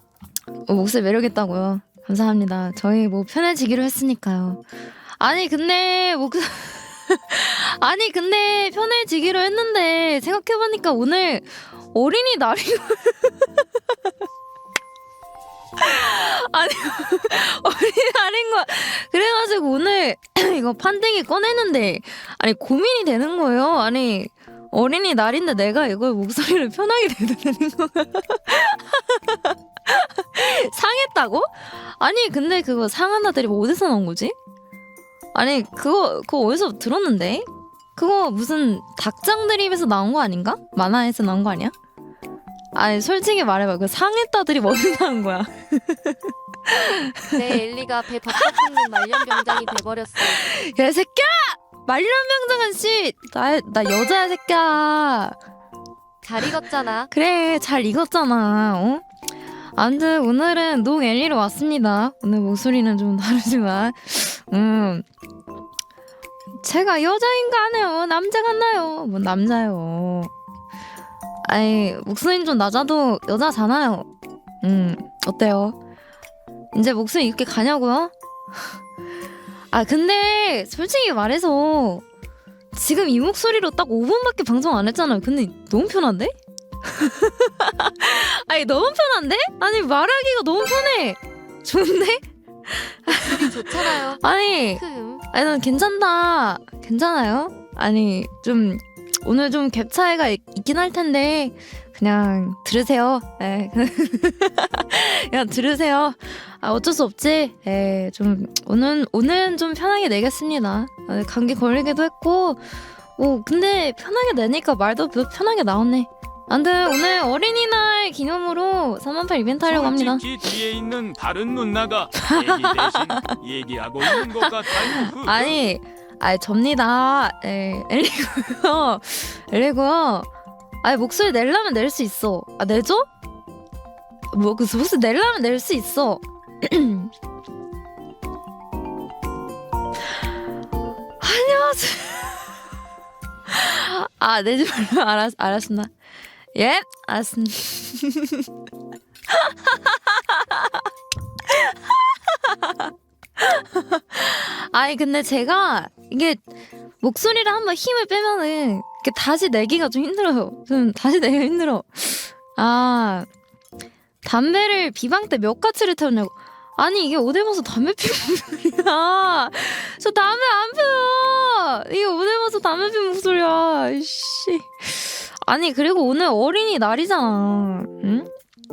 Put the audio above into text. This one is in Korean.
어, 목소리 매력있다고요. 감사합니다. 저희 뭐 편해지기로 했으니까요. 아니 근데 목 아니 근데 편해지기로 했는데 생각해보니까 오늘 어린이 날이고 아니 어린이 날인 거야. 그래가지고 오늘 이거 판때기 꺼내는데 아니 고민이 되는 거예요. 아니 어린이날인데 내가 이걸 목소리를 편하게 내도 되는 거야. 상했다고? 아니 근데 그거 상하나들이 뭐 어디서 나온 거지? 아니 그거 그거 어디서 들었는데? 그거 무슨 닭장 드립에서 나온 거 아닌가? 만화에서 나온 거 아니야? 아니 솔직히 말해봐 그 상했다들이 어디서 나온 거야? 내 엘리가 배 벗고 죽는 말년병장이 돼버렸어. 야 새끼야! 말년병장한 씨 나 나 여자야 새끼야. 잘 익었잖아. 그래 잘 익었잖아 어? 아무튼 오늘은 농 엘리로 왔습니다. 오늘 목소리는 좀 다르지만 음. 제가 여자인가 하네요? 남자 같나요? 뭐 남자요. 아니 목소리는 좀 낮아도 여자잖아요. 음 어때요? 이제 목소리 이렇게 가냐고요 아 근데 솔직히 말해서 지금 이 목소리로 딱 5분밖에 방송 안 했잖아요 근데 너무 편한데? 아니 너무 편한데? 아니 말하기가 너무 편해. 좋은데? 좋잖아요. 아니 흠. 아니 난 괜찮다. 괜찮아요? 아니 좀 오늘 좀 갭 차이가 있, 있긴 할 텐데 그냥 들으세요. 예. 그냥 들으세요. 아 어쩔 수 없지. 예, 좀 오늘 오늘은 좀 편하게 내겠습니다. 아, 감기 걸리기도 했고, 오 근데 편하게 내니까 말도 편하게 나왔네. 아무튼 오늘 어린이날 기념으로 3만팔 이벤트 하려고 합니다. 솔직히 뒤에 있는 다른 누나가 얘기 대신 얘기하고 있는 것 같아요. 흐흐. 아니, 아니 접니다. 예, 엘리고요. 엘리고요. 아니 목소리 내려면 낼 수 있어. 아 내줘? 뭐그 목소리 내려면 낼 수 있어. 안녕하세요. 아 내지 말라 알았 알았습니다. 예, 알았습니다. 아니 근데 제가 이게 목소리를 한번 힘을 빼면은 다시 내기가 좀 힘들어요. 좀 다시 내기가 힘들어. 아 담배를 비방 때 몇 가치를 태웠냐고. 아니 이게 오대모서 담배 피는 목소리야. 저 담배 안 피워요. 이게 오대모서 담배 피는 목소리야. 이씨. 아니 그리고 오늘 어린이 날이잖아. 응?